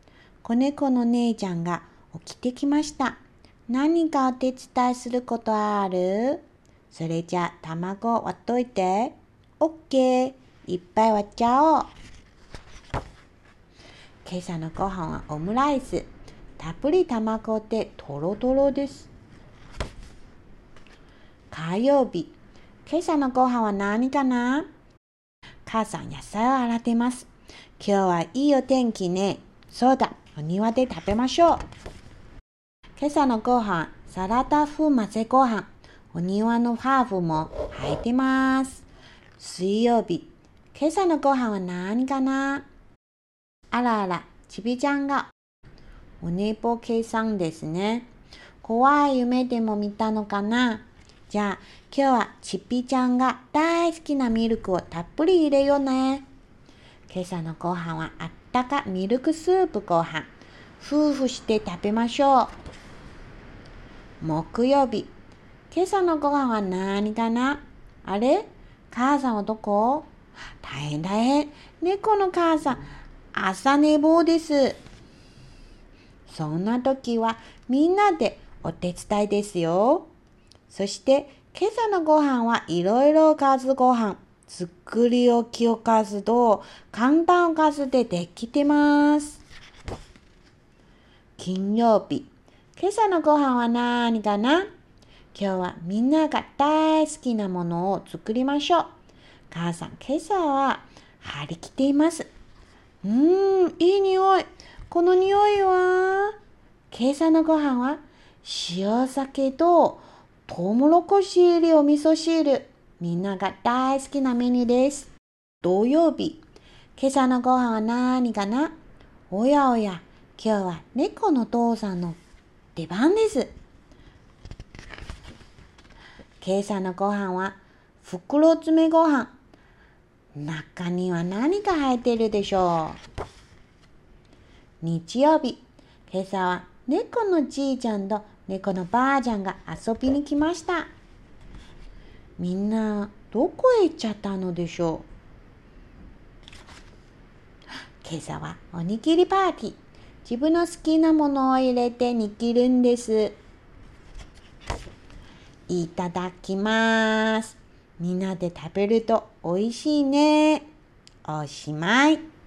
子猫の姉ちゃんが起きてきました。何かお手伝いすることあるそれじゃあ卵を割っといて。オッケー。いっぱい割っちゃおう。今朝のご飯はオムライス。たっぷり卵でとろとろです。火曜日。今朝のご飯は何かな母さん野菜を洗ってます。今日はいいお天気ね。そうだ、お庭で食べましょう。今朝のご飯、サラダ風混ぜご飯。お庭のハーブも入ってます。水曜日、今朝のご飯は何かなあらあら、ちびちゃんがお寝ぼけさんですね。怖い夢でも見たのかなじゃあ、今日はちびちゃんが大好きなミルクをたっぷり入れようね。今朝のご飯はあったかミルクスープご飯。夫婦して食べましょう。木曜日。今朝のご飯は何かなあれ母さんはどこ大変大変。猫の母さん、朝寝坊です。そんな時はみんなでお手伝いですよ。そして今朝のご飯はいろいろおかずご飯。作り置きおかずと簡単おかずでできてます。金曜日。今朝のご飯は何かな今日はみんなが大好きなものを作りましょう。母さん、今朝は張り切っています。うーん、いい匂い。この匂いは今朝のご飯は塩酒とトウモロコシ入りお味噌汁。みんなが大好きなメニューです。土曜日。今朝のご飯は何かなおやおや、今日は猫の父さんの出番です。今朝のご飯は袋詰めご飯。中には何が入っているでしょう日曜日、今朝は猫のじいちゃんと猫のばあちゃんが遊びに来ました。みんなどこへ行っちゃったのでしょう今朝はおにぎりパーティー。自分の好きなものを入れて握るんです。いただきます。みんなで食べると美味しいね。おしまい。